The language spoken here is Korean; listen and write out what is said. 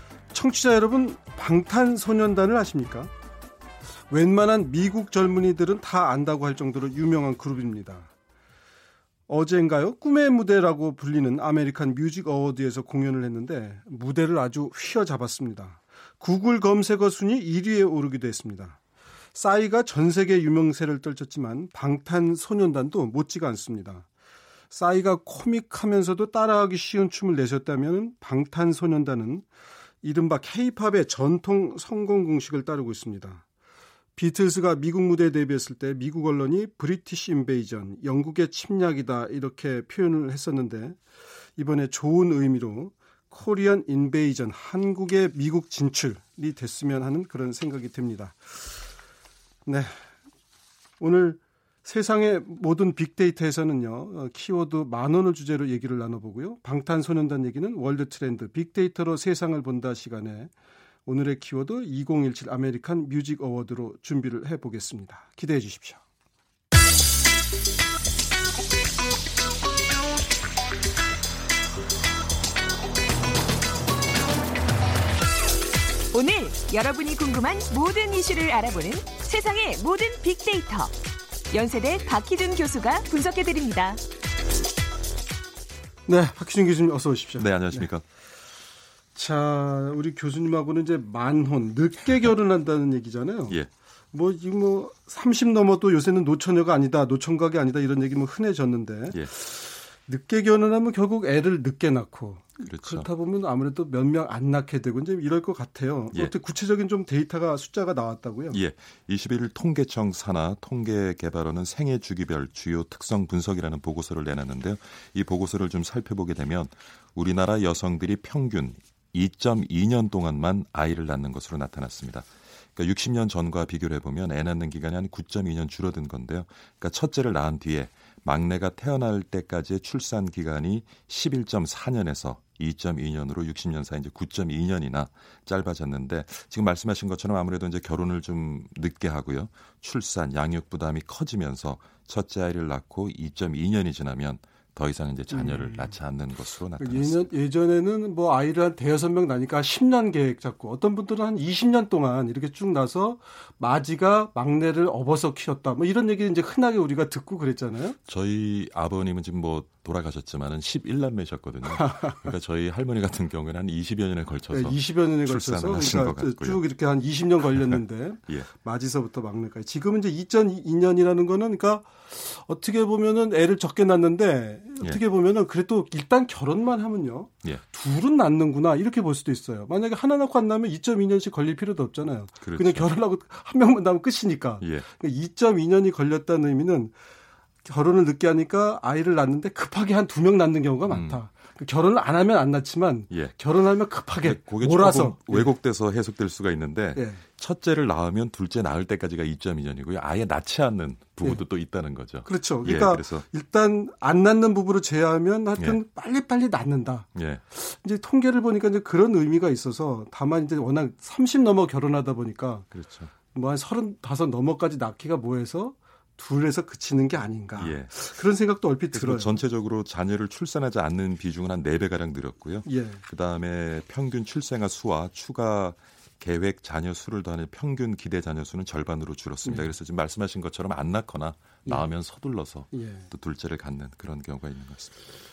청취자 여러분, 방탄소년단을 아십니까? 웬만한 미국 젊은이들은 다 안다고 할 정도로 유명한 그룹입니다. 어젠가요? 꿈의 무대라고 불리는 아메리칸 뮤직 어워드에서 공연을 했는데 무대를 아주 휘어잡았습니다. 구글 검색어 순위 1위에 오르기도 했습니다. 싸이가 전 세계 유명세를 떨쳤지만 방탄소년단도 못지가 않습니다. 싸이가 코믹하면서도 따라하기 쉬운 춤을 내셨다면 방탄소년단은 이른바 케이팝의 전통 성공 공식을 따르고 있습니다. 비틀스가 미국 무대에 데뷔했을 때 미국 언론이 브리티시 인베이전, 영국의 침략이다 이렇게 표현을 했었는데 이번에 좋은 의미로 코리안 인베이전, 한국의 미국 진출이 됐으면 하는 그런 생각이 듭니다. 네. 오늘 세상의 모든 빅데이터에서는요, 어, 키워드 만 원을 주제로 얘기를 나눠보고요. 방탄소년단 얘기는 월드 트렌드, 빅데이터로 세상을 본다 시간에 오늘의 키워드 2017 아메리칸 뮤직 어워드로 준비를 해보겠습니다. 기대해 주십시오. 오늘 여러분이 궁금한 모든 이슈를 알아보는 세상의 모든 빅데이터. 연세대 박희준 교수가 분석해 드립니다. 네, 박희준 교수님 어서 오십시오. 네, 안녕하십니까. 네. 자, 우리 교수님하고는 이제 만혼, 늦게 결혼한다는 얘기잖아요. 예. 뭐, 지금 뭐, 30 넘어도 요새는 노처녀가 아니다, 노총각이 아니다, 이런 얘기 뭐 흔해졌는데. 예. 늦게 결혼하면 결국 애를 늦게 낳고 그렇죠. 그렇다 보면 아무래도 몇 명 안 낳게 되고 이제 이럴 것 같아요. 예. 어떻게 구체적인 좀 데이터가 숫자가 나왔다고요? 예. 21일 통계청 산하 통계개발원은 생애 주기별 주요 특성 분석이라는 보고서를 내놨는데요. 이 보고서를 좀 살펴보게 되면 우리나라 여성들이 평균 2.2년 동안만 아이를 낳는 것으로 나타났습니다. 그러니까 60년 전과 비교를 해보면 애 낳는 기간이 한 9.2년 줄어든 건데요. 그러니까 첫째를 낳은 뒤에 막내가 태어날 때까지의 출산 기간이 11.4년에서 2.2년으로 60년 사이 이제 9.2년이나 짧아졌는데 지금 말씀하신 것처럼 아무래도 이제 결혼을 좀 늦게 하고요. 출산, 양육 부담이 커지면서 첫째 아이를 낳고 2.2년이 지나면 더 이상 이제 자녀를 음. 낳지 않는 것으로 나타났습니다. 예전 에는 뭐 아이를 한 대여섯 명 나니까 10년 계획 잡고 어떤 분들은 한 20년 동안 이렇게 쭉 나서 마지가 막내를 업어서 키웠다. 뭐 이런 얘기 이제 흔하게 우리가 듣고 그랬잖아요. 저희 아버님은 지금 뭐 돌아가셨지만은 11남매셨거든요. 그러니까 저희 할머니 같은 경우에는 한 20여 년에 걸쳐서 네, 20여 년에 걸쳐서 그러니까 쭉 이렇게 한 20년 걸렸는데 예. 마지서부터 막내까지. 지금은 이제 2002년이라는 거는 그러니까 어떻게 보면은 애를 적게 낳는데 어떻게 예. 보면은 그래도 일단 결혼만 하면요. 예. 둘은 낳는구나 이렇게 볼 수도 있어요. 만약에 하나 낳고 안 낳으면 2.2년씩 걸릴 필요도 없잖아요. 그렇죠. 그냥 결혼하고 한 명만 낳으면 끝이니까. 예. 그러니까 2.2년이 걸렸다는 의미는 결혼을 늦게 하니까 아이를 낳는데 급하게 한 두 명 낳는 경우가 많다. 음. 그 결혼을 안 하면 안 낳지만 예. 결혼하면 급하게 그게 몰아서 왜곡돼서 해석될 수가 있는데 예. 첫째를 낳으면 둘째 낳을 때까지가 2.2년이고요. 아예 낳지 않는 부부도 예. 또 있다는 거죠. 그렇죠. 예, 그러니까 그래서. 일단 안 낳는 부부를 제외하면 하여튼 예. 빨리빨리 낳는다. 예. 이제 통계를 보니까 이제 그런 의미가 있어서 다만 이제 워낙 30 넘어 결혼하다 보니까 그렇죠. 뭐한 35 넘어까지 낳기가 뭐해서 둘에서 그치는 게 아닌가 예. 그런 생각도 얼핏 들어요. 전체적으로 자녀를 출산하지 않는 비중은 한 4배 가량 늘었고요. 예. 그다음에 평균 출생아 수와 추가 계획 자녀 수를 더하는 평균 기대 자녀 수는 절반으로 줄었습니다. 예. 그래서 지금 말씀하신 것처럼 안 낳거나 예. 낳으면 서둘러서 예. 또 둘째를 갖는 그런 경우가 있는 것 같습니다.